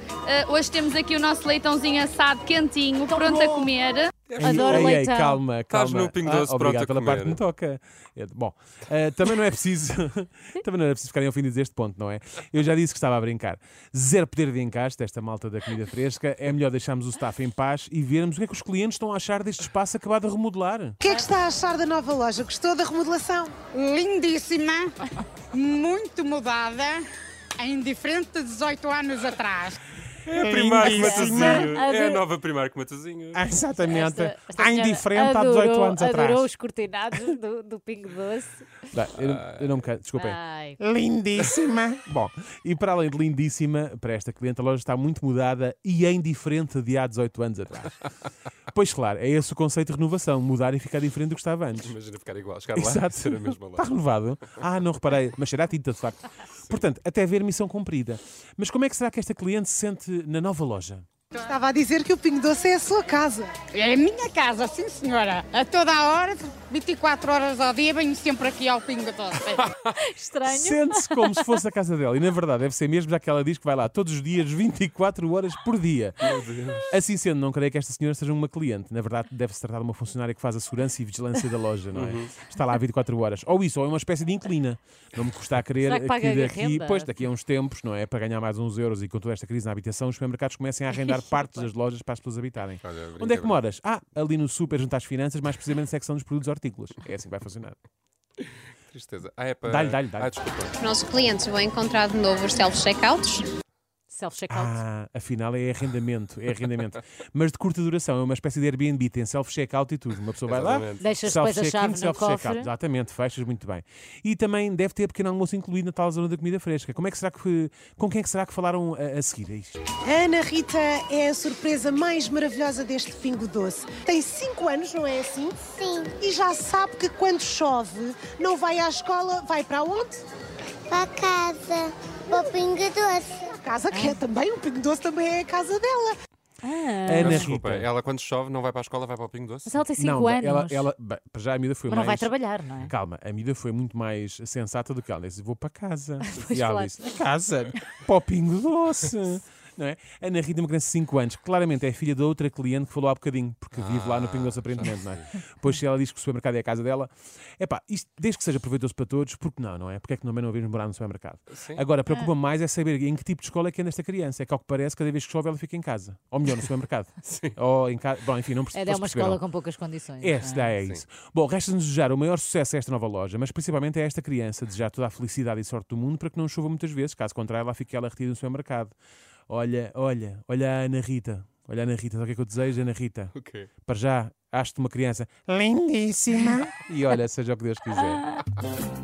Ah, hoje temos aqui o nosso leitãozinho assado, quentinho, pronto a comer. Adoro ei, ei, leitão. calma, calma. Estás no um Pingo Doce obrigado pronto a pela comer. parte que me toca. É, Bom, eh, também não é preciso também não é preciso ficarem ofendidos a este ponto, não é? Eu já disse que estava a brincar. Zero poder de encaixe desta malta da comida fresca. É melhor deixarmos o staff em paz e vermos o que é que os clientes estão a achar deste espaço acabado a remodelar. O que é que está a achar da nova loja? Gostou da remodelação? lindíssima, muito mudada, em diferente de 18 anos atrás. É a Primark Lindíssima. Matosinho. É a Adoro. nova Primark Matosinho. Ah, exatamente. Esta- esta Ah, senhora indiferente há adorou- 18 anos Adorou atrás. os cortinados do, do Pingo Doce. Tá, eu, eu não me canso, desculpem. Ai, Lindíssima! Bom, e para além de lindíssima, para esta cliente a loja está muito mudada e é indiferente de há 18 anos atrás. Pois claro, é esse o conceito de renovação, mudar e ficar diferente do que estava antes. Imagina ficar igual, chegar lá e Exato. Tá. ser a mesma Está loja. renovado? Ah, não reparei, mas será tinta de facto. Portanto, até ver missão cumprida. Mas como é que será que esta cliente se sente na nova loja? Estava a dizer que o Pingo Doce é a sua casa. É a minha casa, sim senhora. A toda a hora 24 horas ao dia, venho sempre aqui ao Pingo Doce. Estranho. Sente-se como se fosse a casa dela. E na verdade deve ser mesmo, já que ela diz que vai lá todos os dias, 24 horas por dia. Assim sendo, não creio que esta senhora seja uma cliente. Na verdade, deve-se tratar de uma funcionária que faz a segurança e vigilância da loja, não é? Está lá 24 horas. Ou isso, ou é uma espécie de inclina. Não me custa a crer Será que paga que daqui, renda? pois, daqui a uns tempos, não é? Para ganhar mais uns euros e com toda esta crise na habitação, os supermercados comecem a arrendar partes das lojas para as pessoas habitarem. Olha, brinca, Onde é que brinca. moras? Ah, ali no super junto às finanças, mais precisamente na secção dos produtos hortícolas. É assim que vai funcionar. Tristeza. Ah, é para. Dá-lhe, dá-lhe, dá-lhe. É Ah, desculpa. Os nossos clientes vão encontrar de novo os self-checkouts. Self-checkout. Ah, afinal é arrendamento, é arrendamento. Mas de curta duração, é uma espécie de Airbnb, tem self-checkout e tudo. Uma pessoa vai lá, Exatamente. Deixa as self-check-in, coisas-chave no self-checkout. cofre. Exatamente, fechas muito bem. E também deve ter pequeno almoço incluído na tal zona da comida fresca. Como é que será que, com quem é que será que falaram a, a seguir a isto? Ana Rita é a surpresa mais maravilhosa deste Pingo Doce. Tem 5 anos, não é assim? Sim. E já sabe que quando chove, não vai à escola, vai para onde? Para casa, para o Pinga Doce. Casa que é também, o Pingo Doce também é a casa dela. Ah, Ana Mas, desculpa, Rita. ela quando chove não vai para a escola, vai para o Pingo Doce? Mas ela tem 5 não, anos. ela, ela bem, para já a Mida foi Mas mais. não vai trabalhar, não é? Calma, a Mida foi muito mais sensata do que ela. Disse: Vou para casa. Pois, e ela claro. disse: "A Casa, para o Pingo Doce. Não é? Ana Rita é uma criança de 5 anos, que claramente é filha da outra cliente que falou há bocadinho, porque vive lá no Pingo Doce, aparentemente, não é? Pois se ela diz que o supermercado é a casa dela, é pá, isto, desde que seja proveitoso para todos, porque não, não é? Porque é que também não havíamos morar no supermercado? Sim. Agora, preocupa Ah. me mais é saber em que tipo de escola é que anda esta criança. É que, ao que parece, cada vez que chove ela fica em casa. Ou melhor, no supermercado. Sim. Ou em casa. Bom, enfim, não perce- É de vocês uma perceberam. escola com poucas condições. É, não se dá, é Sim. isso. Bom, resta-nos desejar o maior sucesso a esta nova loja, mas principalmente a esta criança, desejar toda a felicidade e sorte do mundo para que não chova muitas vezes, caso contrário, lá fique ela retida no supermercado. Olha, olha, olha a Ana Rita. Olha a Ana Rita, sabe o que é que eu desejo, Ana Rita? O quê? Para já, acho-te uma criança lindíssima. E olha, seja o que Deus quiser.